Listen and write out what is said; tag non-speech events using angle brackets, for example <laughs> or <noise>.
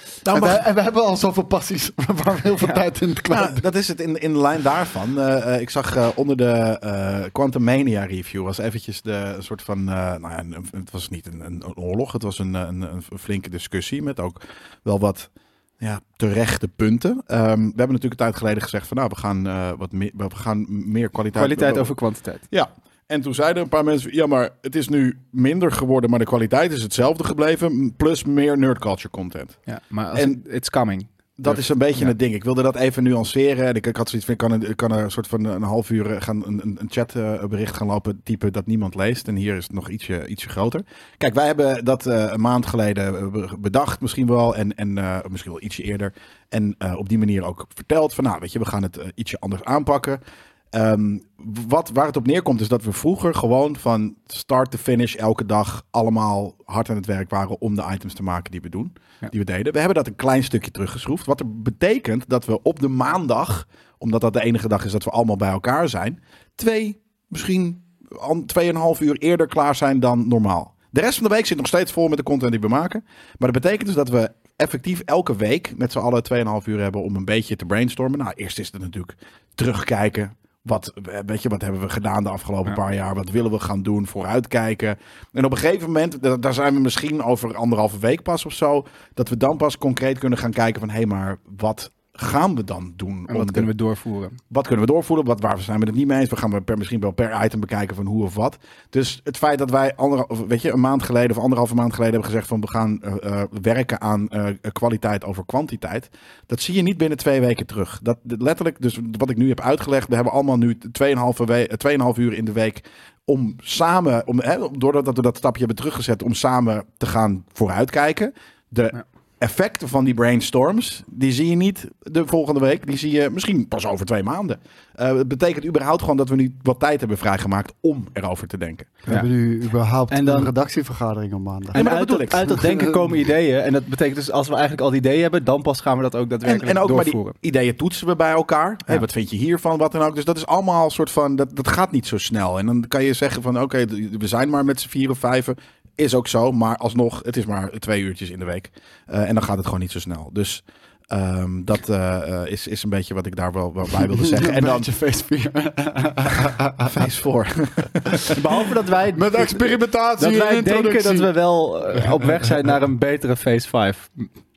Nou, en, maar- wij- en we hebben al zoveel passies <laughs> waar we heel veel tijd in kwijt. Nou, dat is het. In, in de lijn daarvan. eh, eh, ik zag eh, onder de eh Quantum Mania review was eventjes de een soort van. eh, nou ja, een- het was niet een, een, een oorlog. Het was een, eh, een, een flinke discussie met ook wel wat ja, terechte punten. Ehm, we hebben natuurlijk een tijd geleden gezegd van nou, we gaan eh, wat meer, we gaan meer kwaliteit. Kwaliteit over kwantiteit. Ja. En toen zeiden een paar mensen, ja, maar het is nu minder geworden, maar de kwaliteit is hetzelfde gebleven, plus meer nerdculture content. Ja, maar als En- it's coming. Dat Dus, is een beetje ja. het ding. Ik wilde dat even nuanceren. En ik, ik had zoiets van, ik kan, een- ik kan een soort van een half uur eh, gaan, een, een- een chatbericht gaan lopen typen dat niemand leest. En hier is het nog ietsje, ietsje groter. Kijk, wij hebben dat eh, een maand geleden eh, be- bedacht misschien wel. En, en eh, misschien wel ietsje eerder. En eh, op die manier ook verteld van, nou weet je, we gaan het eh, ietsje anders aanpakken. Ehm, wat, waar het op neerkomt is dat we vroeger gewoon van start to finish elke dag allemaal hard aan het werk waren om de items te maken die we doen die we deden. We hebben dat een klein stukje teruggeschroefd. Wat er betekent dat we op de maandag, omdat dat de enige dag is dat we allemaal bij elkaar zijn, twee, misschien an- tweeënhalf uur eerder klaar zijn dan normaal. De rest van de week zit nog steeds vol met de content die we maken. Maar dat betekent dus dat we effectief elke week met z'n allen 2,5 uur hebben om een beetje te brainstormen. Nou, eerst is het natuurlijk terugkijken. Wat, eh, weet je, wat hebben we gedaan de afgelopen paar jaar? Wat willen we gaan doen? Vooruitkijken. En op een gegeven moment, da- daar zijn we misschien over anderhalve week pas of zo, dat we dan pas concreet kunnen gaan kijken van hé, hey, maar wat gaan we dan doen? En om wat de- kunnen we doorvoeren? wat kunnen we doorvoeren? Wat, waar zijn we het niet mee eens? We gaan we per, misschien wel per item bekijken van hoe of wat. Dus het feit dat wij ander, of weet je, een maand geleden of anderhalve maand geleden hebben gezegd van we gaan eh, eh, werken aan eh, kwaliteit over kwantiteit. Dat zie je niet binnen twee weken terug. Dat, dat letterlijk, dus wat ik nu heb uitgelegd, we hebben allemaal nu 2,5 we- eh, 2,5 uur in de week om samen, om, hè, doordat dat we dat stapje hebben teruggezet, om samen te gaan vooruitkijken. De Ja. effecten van die brainstorms, die zie je niet de volgende week. Die zie je misschien pas over twee maanden. Eh, het betekent überhaupt gewoon dat we nu wat tijd hebben vrijgemaakt om erover te denken. We hebben nu überhaupt En dan- een redactievergadering op maandag. maar En dat uit, bedoel dat, ik. uit dat denken komen ideeën. En dat betekent dus als we eigenlijk al die ideeën hebben, dan pas gaan we dat ook En, daadwerkelijk en ook maar die doorvoeren. ideeën toetsen we bij elkaar. Hé, wat vind je hiervan, wat dan ook. Dus dat is allemaal een soort van, dat, dat gaat niet zo snel. En dan kan je zeggen van, oké, d- we zijn maar met z'n vier of vijven. Is ook zo, maar alsnog, het is maar twee uurtjes in de week. Eh, en dan gaat het gewoon niet zo snel. Dus ehm, dat eh, eh, is, is een beetje wat ik daar wel, wel bij wilde zeggen. En dan <laughs> face voor. <laughs> Behalve dat wij, Met experimentatie dat en wij denken introductie. dat we wel eh, op weg zijn naar een betere Phase 5.